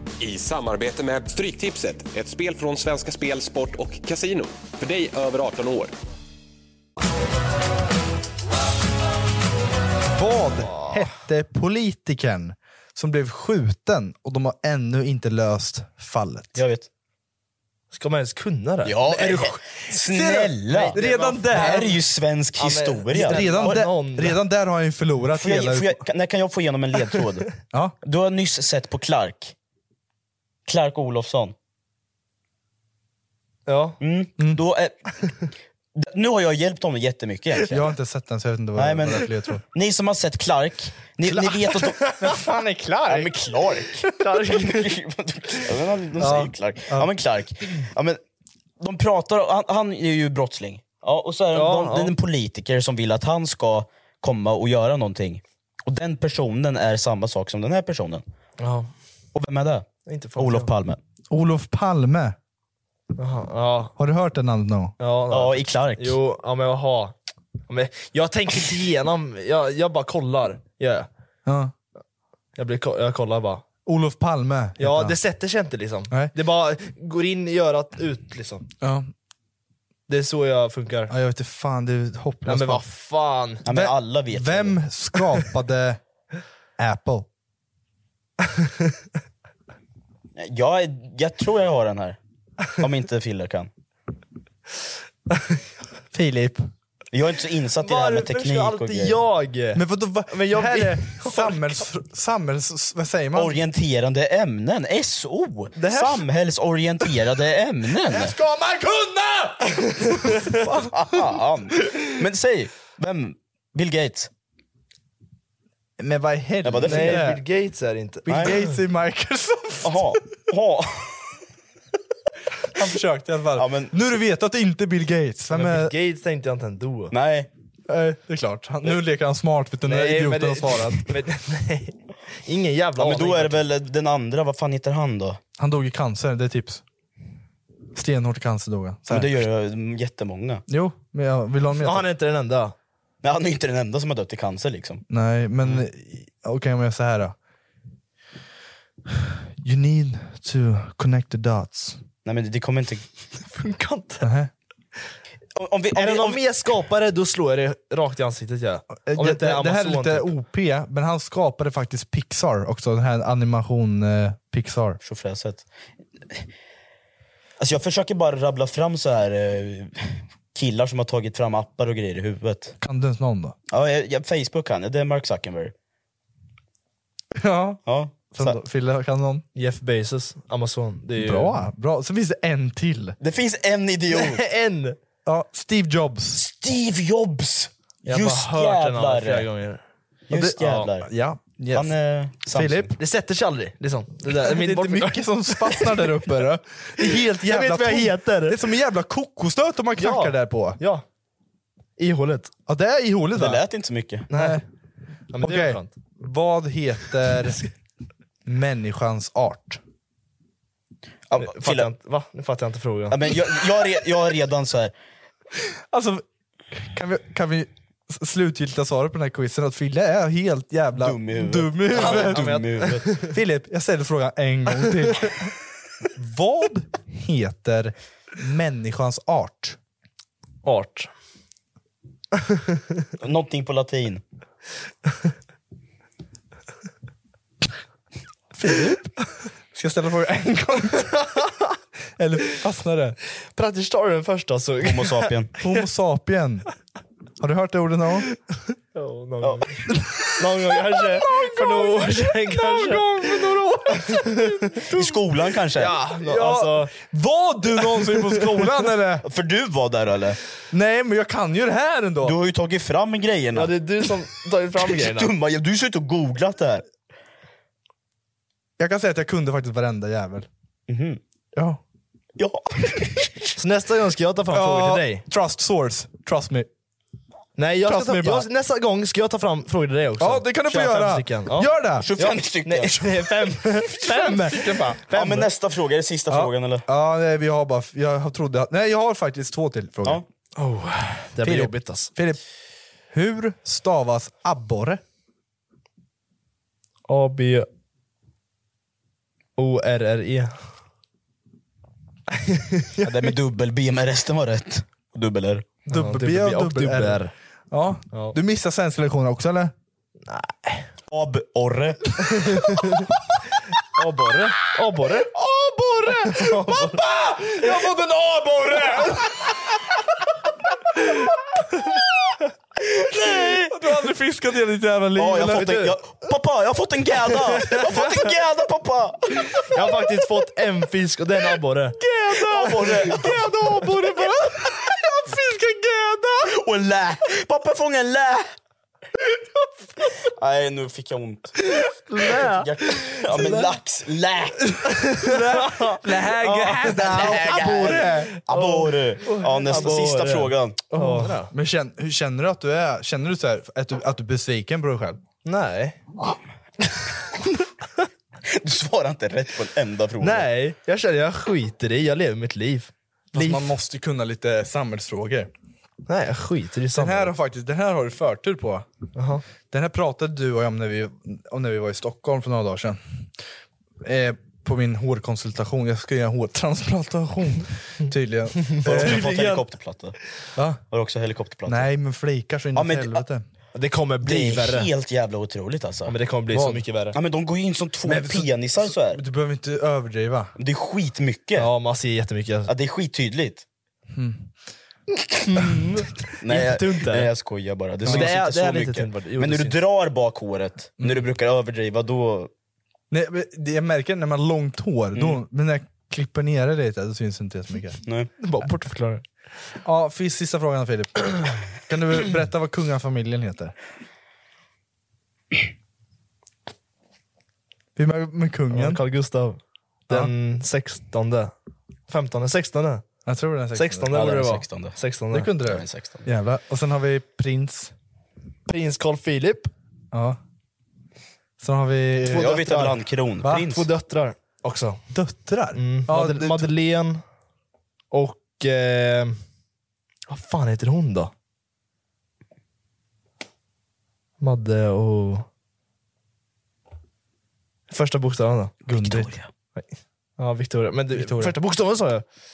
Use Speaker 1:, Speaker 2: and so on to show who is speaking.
Speaker 1: I samarbete med Stryktipset, ett spel från Svenska Spel, Sport och Casino. För dig över 18 år.
Speaker 2: Vad hette politikern som blev skjuten och de har ännu inte löst fallet?
Speaker 3: Jag vet.
Speaker 4: Ska man ens kunna det?
Speaker 3: Ja, är du...
Speaker 2: Nej,
Speaker 3: Snälla!
Speaker 2: det var-
Speaker 3: Det här är ju svensk historia.
Speaker 2: Redan,
Speaker 4: Har
Speaker 2: där,
Speaker 4: någon-
Speaker 2: redan där har han ju förlorat
Speaker 3: Får jag,
Speaker 2: hela...
Speaker 3: får jag, kan, när kan jag få igenom en ledtråd?
Speaker 2: Ja.
Speaker 3: Du har nyss sett på Clark. Clark Olofsson.
Speaker 4: Ja.
Speaker 3: Mm. Då är, nu har jag hjälpt honom jättemycket egentligen.
Speaker 2: Jag har inte sett den så jag vet inte vad
Speaker 3: Nej,
Speaker 2: vad
Speaker 3: men-
Speaker 2: det är för ledtråd.
Speaker 3: Ni som har sett Clark, ni, ni vet att... Vem
Speaker 4: fan är
Speaker 3: Ja,
Speaker 4: Clark?
Speaker 3: men Clark. Ja, men De säger Clark. Ja, men Clark. Ja, men de pratar, han, han är ju brottsling. Ja, och så är
Speaker 4: Ja,
Speaker 3: de,
Speaker 4: ja.
Speaker 3: Det är en politiker som vill att han ska komma och göra någonting. Och den personen är samma sak som den här personen.
Speaker 4: Ja.
Speaker 3: Och vem är det?
Speaker 4: Inte fan
Speaker 3: Olof
Speaker 4: jag.
Speaker 3: Palme.
Speaker 2: Olof Palme.
Speaker 4: Jaha, Ja.
Speaker 2: Har du hört den namnet någon gång?
Speaker 4: Ja,
Speaker 3: Ja, i Clark.
Speaker 4: Jo, ja, men jaha. Ja, men jag tänker inte igenom, jag, jag bara kollar. gör jag.
Speaker 2: Ja.
Speaker 4: Jag, blir, ko- jag kollar bara.
Speaker 2: Olof Palme. heter
Speaker 4: Ja,
Speaker 2: han.
Speaker 4: det sätter sig inte liksom.
Speaker 2: Nej.
Speaker 4: Det bara går in i örat, ut liksom.
Speaker 2: ja.
Speaker 4: Det är så jag funkar.
Speaker 2: ja, jag vet inte fan. Det är
Speaker 4: Ja,
Speaker 2: hopplöst.
Speaker 4: men vad Alltså, fan.
Speaker 3: Ja, men alla vet det.
Speaker 2: Vem skapade Apple?
Speaker 3: Jag, är- jag tror jag har den här. Om inte Fille kan.
Speaker 2: Filip.
Speaker 3: Jag är inte så insatt i det här med
Speaker 4: Varför
Speaker 3: teknik
Speaker 4: ska
Speaker 3: och
Speaker 4: alltid
Speaker 3: grejer.
Speaker 4: jag?
Speaker 2: Men vadå? Va?
Speaker 4: Men jag-
Speaker 2: här är samhälls... samhälls vad säger man?
Speaker 3: Orienterande ämnen, SO! Samhällsorienterade ämnen!
Speaker 4: Ska man kunna?
Speaker 3: Fan. Men säg, vem? Bill Gates?
Speaker 2: Men vad i helvete?
Speaker 3: bara, det är
Speaker 2: Nej,
Speaker 3: fel.
Speaker 2: Bill-
Speaker 4: Bill Gates är det inte.
Speaker 2: Bill Gates i Microsoft.
Speaker 3: Jaha. Jaha.
Speaker 2: Han försökte i alla fall.
Speaker 3: Ja, men-
Speaker 2: Nu du vet att det inte är Bill Gates. Vem är...
Speaker 4: Men Bill Gates tänkte jag inte ändå.
Speaker 3: Nej.
Speaker 2: Nej, det är klart. Han, nu leker han smart. Vet du, när
Speaker 4: men
Speaker 2: idioten
Speaker 4: det-
Speaker 2: har svarat.
Speaker 4: Men, nej. Ingen jävla
Speaker 3: Ja, men
Speaker 4: aning.
Speaker 3: då är det väl den andra, vad fan heter han då?
Speaker 2: Han dog i cancer, det är tips. Stenhårt i cancer dog han. Så
Speaker 3: Men
Speaker 2: här.
Speaker 3: det gör ju jättemånga.
Speaker 2: Jo, men jag vill du ha mer?
Speaker 4: Ja, han är inte den enda.
Speaker 3: Men han är ju inte den enda som har dött i cancer liksom.
Speaker 2: Nej, men
Speaker 4: Mm.
Speaker 2: eh, okej om jag gör så här då. You need to connect the dots.
Speaker 3: Nej men det kommer inte...
Speaker 4: Funkar inte.
Speaker 2: Nähä.
Speaker 3: Om, om vi, om
Speaker 4: Är det
Speaker 3: vi, om
Speaker 4: någon
Speaker 3: vi,
Speaker 4: mer skapare, då slår jag det rakt i ansiktet. Ja.
Speaker 2: Eh,
Speaker 4: Om det,
Speaker 2: Det,
Speaker 4: inte är
Speaker 2: det, det här är
Speaker 4: Amazon,
Speaker 2: lite
Speaker 4: typ.
Speaker 2: OP, men han skapade faktiskt Pixar också. Den här animation eh, Pixar.
Speaker 3: tjofräset. Alltså jag försöker bara rabbla fram så här eh, killar som har tagit fram appar och grejer i huvudet.
Speaker 2: Kan du ens någon då?
Speaker 3: Ja, jag, jag, Facebook han, det är Mark Zuckerberg.
Speaker 2: Ja.
Speaker 3: Ja.
Speaker 2: Sen
Speaker 3: Så-
Speaker 2: då, Fille, kan någon?
Speaker 4: Jeff Bezos, Amazon. Det är ju...
Speaker 2: Bra, bra. Så finns det en till.
Speaker 3: Det finns en idiot.
Speaker 4: en!
Speaker 2: Ja, Steve Jobs.
Speaker 3: Steve Jobs!
Speaker 4: Jag har
Speaker 3: Just
Speaker 4: bara hört den alla flera
Speaker 3: jävlar.
Speaker 4: gånger.
Speaker 3: Just
Speaker 4: Ja,
Speaker 3: jävlar.
Speaker 2: Ja, yes.
Speaker 3: Han eh, är Samsung.
Speaker 2: Filip?
Speaker 4: Det sätter sig aldrig. Det är sånt. Det, där,
Speaker 2: Det är inte mycket som fastnar där uppe. Då. Det är helt jävla
Speaker 4: vet vad jag
Speaker 2: tomt.
Speaker 4: heter.
Speaker 2: Det är som en jävla kokosnöt om man knackar
Speaker 4: Ja.
Speaker 2: där på.
Speaker 4: Ja.
Speaker 2: Ihåligt. Ja, det är ihåligt
Speaker 3: Det
Speaker 2: va?
Speaker 3: lät inte så mycket.
Speaker 2: Nej.
Speaker 4: ja men det är
Speaker 2: Okej,
Speaker 4: skönt.
Speaker 2: vad heter människans art.
Speaker 3: Ja,
Speaker 4: Fattar jag
Speaker 3: Fille,
Speaker 4: inte, va? Nu fattar jag inte frågan.
Speaker 3: ja, men jag, jag, är re- jag är redan så här.
Speaker 2: Alltså, kan vi, kan vi s- slutgiltiga svaret på den här quizen att Fille är helt jävla
Speaker 3: Dum i huvudet.
Speaker 2: Dum i
Speaker 3: Han är
Speaker 2: huvudet.
Speaker 3: dum i huvudet.
Speaker 2: Filip, jag ställer frågan en gång till. Vad heter människans art?
Speaker 4: Art.
Speaker 3: Någonting på latin.
Speaker 2: Ska jag ställa frågan en gång till? Eller fastnar det?
Speaker 4: Praktiskt tar du den första så...
Speaker 3: Homo sapien.
Speaker 2: Homo sapien. Har du hört det ordet någon gång?
Speaker 4: Ja, någon gång. någon gång kanske. För några år sedan kanske.
Speaker 3: I skolan kanske?
Speaker 4: Ja, nå- alltså,
Speaker 2: Var du någonsin på skolan eller?
Speaker 3: För du var där eller?
Speaker 2: Nej, men jag kan ju det här ändå.
Speaker 3: Du har ju tagit fram grejerna.
Speaker 4: ja, det är du som tagit fram grejerna.
Speaker 3: Dumma, jävel, du har ju suttit och googlat det här.
Speaker 2: Jag kan säga att jag kunde faktiskt varenda jävel. Ja.
Speaker 3: Ja.
Speaker 4: Mhm. Så nästa gång ska jag ta fram frågor till dig.
Speaker 2: Trust source. Trust me.
Speaker 4: Nej, jag ska
Speaker 2: Trust
Speaker 4: ta,
Speaker 2: me, bara.
Speaker 4: jag, Alltså, nästa gång ska jag ta fram frågor till dig också.
Speaker 2: Ja, det kan du få
Speaker 4: 25
Speaker 2: göra.
Speaker 4: Stycken. Ja.
Speaker 2: Gör det!
Speaker 3: 25 stycken.
Speaker 4: Nej, fem. fem. fem.
Speaker 3: Ja, men nästa fråga, är det sista frågan eller?
Speaker 2: Ja, nej, vi har bara... Jag trodde... att- Nej, jag har faktiskt två till frågor. Oh.
Speaker 3: Ja.
Speaker 4: Det blir
Speaker 2: Filip.
Speaker 4: jobbigt alltså.
Speaker 2: Filip, hur stavas abborre?
Speaker 4: A, B, O, R, R, E.
Speaker 3: Ja, det med dubbel-B, men resten var rätt. Och Dubbel-R.
Speaker 2: Dubbel-B och dubbel-R. Ja. Du missar svenska lektioner också eller?
Speaker 3: Ab-orre.
Speaker 4: Abborre. Abborre.
Speaker 2: Abborre! Pappa! Jag har fått en abborre! Du har aldrig fiskat i hela ditt jävla liv?
Speaker 3: Ja, jag har
Speaker 2: eller?
Speaker 3: fått en, jag, pappa, jag har fått en gädda! Jag har fått en gädda pappa!
Speaker 4: Jag har faktiskt fått en fisk och det är en abborre.
Speaker 3: Abborre.
Speaker 4: Gädda abborre bara. Jag fiskar gädda.
Speaker 3: Och en lä! Pappa fångade en lä! Nej, nu fick jag ont. Lä? Ja, men lax. Lä!
Speaker 2: Abborre!
Speaker 3: Abborre. Ja, nästa, sista
Speaker 4: Abborre.
Speaker 3: frågan.
Speaker 2: Men känn, hur känner du att du är? Känner du, så här, att du att du är besviken på dig själv?
Speaker 4: Nej.
Speaker 3: Du svarar inte rätt på en enda fråga.
Speaker 4: Nej, jag känner jag skiter i. Jag lever mitt liv.
Speaker 2: Fast
Speaker 4: liv.
Speaker 2: man måste kunna lite samhällsfrågor.
Speaker 4: Nej, jag skiter i
Speaker 2: Den här, har
Speaker 4: samhället.
Speaker 2: faktiskt, den här har du förtur på.
Speaker 4: Jaha.
Speaker 2: Den här pratade du och jag om när vi, om när vi var i Stockholm för några dagar sedan. Eh, på min hårkonsultation. Jag ska göra en hårtransplantation tydligen.
Speaker 3: Har du också fått
Speaker 2: Tydligen.
Speaker 3: helikopterplatta?
Speaker 2: Va?
Speaker 3: Har du också helikopterplatta?
Speaker 2: Nej men flikar så in i
Speaker 3: Ja, men det-
Speaker 2: helvete.
Speaker 4: Det kommer
Speaker 3: Det
Speaker 4: bli
Speaker 3: är
Speaker 4: värre.
Speaker 3: helt jävla otroligt alltså.
Speaker 4: Ja, men det kommer bli så mycket värre.
Speaker 3: Ja, men de går ju in som två
Speaker 2: Men så-
Speaker 3: penisar så här.
Speaker 2: Du behöver inte överdriva.
Speaker 3: Det är skitmycket. Ja.
Speaker 4: Ja, man ser jättemycket.
Speaker 3: det är skittydligt.
Speaker 4: Mm.
Speaker 3: Nej,
Speaker 4: Jättetunt är det.
Speaker 3: nej jag skojar bara. Det syns
Speaker 4: det är-
Speaker 3: inte
Speaker 4: det är
Speaker 3: så
Speaker 4: lite
Speaker 3: mycket.
Speaker 4: tunt vart- jo,
Speaker 3: men
Speaker 4: det
Speaker 3: när du
Speaker 4: syns. Mm.
Speaker 3: drar bak håret, när du brukar överdriva då...
Speaker 2: Nej, men det jag märker när man har långt hår,
Speaker 3: Mm.
Speaker 2: då, men när jag klipper ner det lite, då syns det inte så mycket.
Speaker 3: Nej.
Speaker 4: Bara bortförklara.
Speaker 2: Ja, för sista frågan Filip. Kan du berätta vad kungafamiljen heter? Vi är med, med kungen.
Speaker 4: Carl Gustav. Den 16. 15, 16.
Speaker 2: Jag tror den är 16.
Speaker 4: 16
Speaker 3: Ja,
Speaker 4: borde
Speaker 3: den
Speaker 4: det vara.
Speaker 3: 16.
Speaker 4: 16.
Speaker 2: Det kunde
Speaker 3: Jag är
Speaker 2: du.
Speaker 3: 16.
Speaker 2: Jävlar. Och sen har vi prins.
Speaker 4: Prins Carl Philip.
Speaker 2: Ja. Sen har vi
Speaker 4: Två
Speaker 3: Jag vet
Speaker 4: döttrar.
Speaker 3: väl han kronprins?
Speaker 4: Två döttrar också.
Speaker 2: döttrar.
Speaker 4: Ja,
Speaker 2: Ja,
Speaker 4: Mm. Madel-
Speaker 2: det-
Speaker 4: Madeleine och... Eh, vad fan heter hon då? Madde och... Första bokstaven då? Gun-Britt. Nej. Ja, Victoria. Men du, Första bokstaven sa jag.